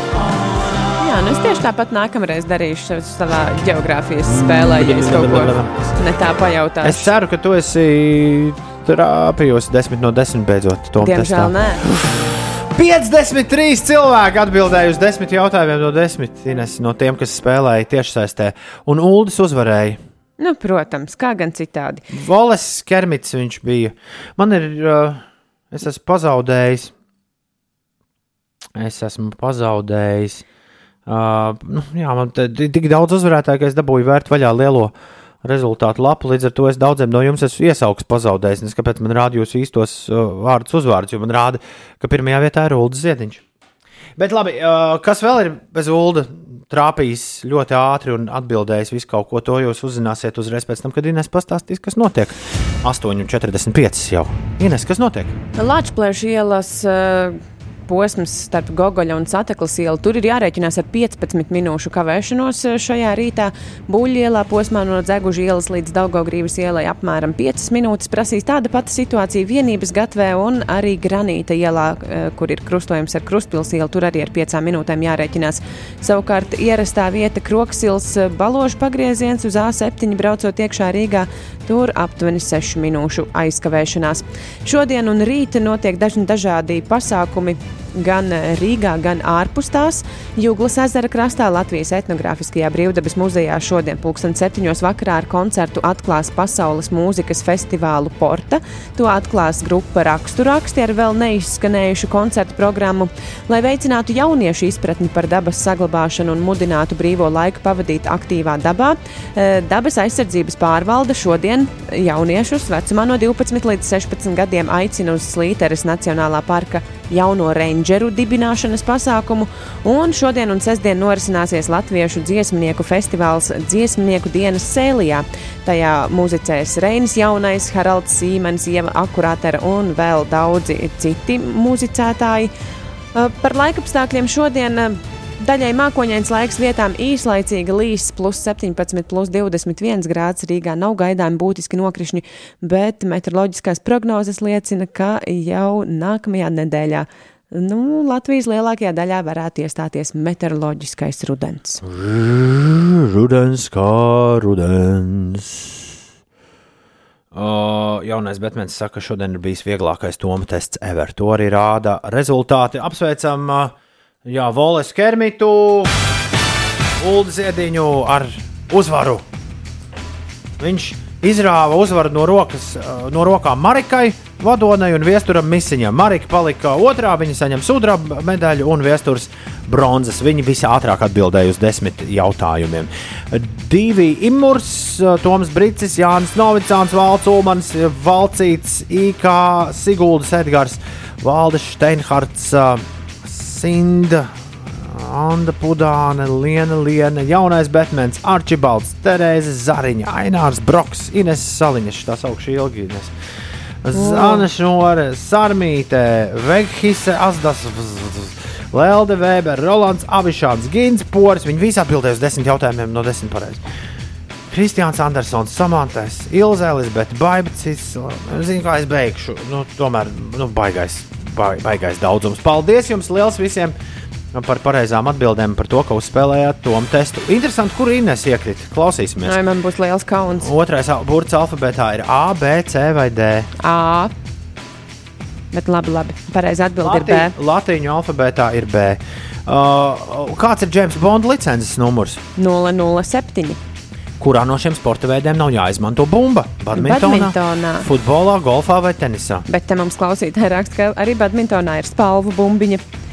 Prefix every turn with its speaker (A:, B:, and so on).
A: jā, nu es tieši tāpat nākamreiz darīšu savā geogrāfijas spēlē, ja es kaut ko ne tā pajautāšu.
B: Es ceru, ka tu esi trāpījusi 10 no 10 beidzot.
A: Diemžēl
B: testā.
A: nē.
B: 53 cilvēki atbildēja uz 10 jautājumiem no 10 Ines, no tiem, kas spēlēja tiešsaistē. Un Uldis uzvarēja.
A: Nu, protams, kā gan citādi.
B: Voles Kermits viņš bija. Man ir, uh, es esmu pazaudējis. Es esmu pazaudējis. Uh, nu, jā, man ti- tik daudz uzvarētāju, ka es dabūju vērt vaļā lielo rezultātu lapu. Līdz ar to es daudziem no jums esmu iesaugs pazaudējis. Nes kāpēc man rāda jūsu īstos uh, vārdus, uzvārdus? Jo man rāda, ka pirmajā vietā ir Ulrichs Ziediņš. Bet labi, uh, kas vēl ir bez Ulda trāpījis ļoti ātri un atbildējis visu kaut ko, to jūs uzzināsiet uzreiz pēc tam, kad Inês pastāstīs, kas notiek. 8,45 jau. Inês, kas notiek?
A: Latvijas ielas uh, posms starp Gogoļa un Sateklas ielu. Tur ir jārēķinās ar 15 minūšu kavēšanos uh, šajā rītā. Buļļu ielā posmā no Dzeguža ielas līdz Daugaugrības ielai apmēram 5 minūtes prasīs tāda pati situācija vienības gatvē un arī Granīta ielā, uh, kur ir krustojums ar Krustpils ielu. Tur arī ar 5 minūtēm jārēķinās. Savukārt ierastā vieta Kroksils uh, baložu pagrieziens uz A7 braucot iekšā Rīgā. Tur aptuveni 6 minūšu aizkavēšanās. Šodien un rīt notiek dažni dažādi pasākumi gan Rīgā, gan ārpus tās. Jūglas ezera krastā Latvijas etnogrāfiskajā brīvdabas muzejā šodien pulksten septiņos vakarā ar koncertu atklās pasaules mūzikas festivālu Porta. To atklās grupa Raksturaksti ar vēl neizskanējušu koncertu programmu. Lai veicinātu jauniešu izpratni par dabas saglabāšanu un mudinātu brīvo laiku pavadīt aktīvā dabā, eh, dabas aizsardzības pārvalde šodien jauniešus vecumā no 12 līdz 16 gadiem aicina uz Slīteres Nacionālā parka jauno rangeru dibināšanas pasākumu, un šodien un sestdien norisināsies Latviešu dziesmnieku festivāls Dziesmnieku dienas Sēlijā. Tajā muzicēs Reinis Jaunais, Haralds Sīmens, Ieva Akurātera un vēl daudzi citi muzicētāji. Par laikapstākļiem šodien daļai mākoņains laiks vietām īslaicīga līs, plus 17, plus 21 grāds Rīgā nav gaidāmi būtiski nokrišņi, bet meteoroloģiskās prognozes liecina, ka jau nākamajā nedēļā nu, Latvijas lielākajā daļā varētu iestāties meteoroloģiskais rudens.
B: Rudens kā rudens. Uh, jaunais Batmans saka, ka šodien ir bijis vieglākais Toma tests ever. To arī rāda rezultāti. Apsveicam uh, jā, Voles Kermitu, Ulu Ziediņu ar uzvaru. Viņš izrāva uzvaru no, rokas, uh, no rokām Marikai, Vadonai un Viesturam Misiņam. Marika palika otrā, viņa saņem sudraba medaļu un Viesturs bronzas. Viņi visi ātrāk atbildēja uz desmit jautājumiem. Divi imurs, Toms Brīsis, Jānis Novicāns, Valts Ulmans, Valcīts, IK, Siguldas Edgars, Valdes Steinhards, Sinda. Anna Pudāne, Liena, Liena, Jaunais Batmans, Arčibalds, Terēze Zariņa, Ainārs Broks, Ines Saliņš, tās augšu ilgi. Ines. Zana Šore, Sarmīte, Veghise, Asdas, Lelde Weber, Rolands Avišāns, Gins Poris. Viņi visi atbildēja uz desmit jautājumiem no desmit pareizi. Kristiāns Andersons, Samantais, Ilze Elizabete, Baibcis. Zinu, kā es beigšu. Nu, tomēr, nu, baigais, bai- baigais daudzums. Paldies jums liels visiem! Par pareizām atbildēm par to, ka uzspēlējāt to testu. Interesanti, kur Inês iekrita. Klausīsimies.
A: Ai, man būs liels kauns.
B: Otrais burts alfabētā ir A, B, C vai D.
A: A. Bet labi, labi. Pareizi atbild ir B.
B: Latīņu alfabētā ir B. Uh, kāds ir James Bonda licences numurs?
A: 007.
B: Kurā no šiem sporta veidiem nav jāizmanto bumba? Badmintonā,
A: Badmintonā.
B: futbolā, golfā vai tenisā?
A: Bet te mums klausītāji raksta, ka arī badmintonā ir spalvu bumbiņa.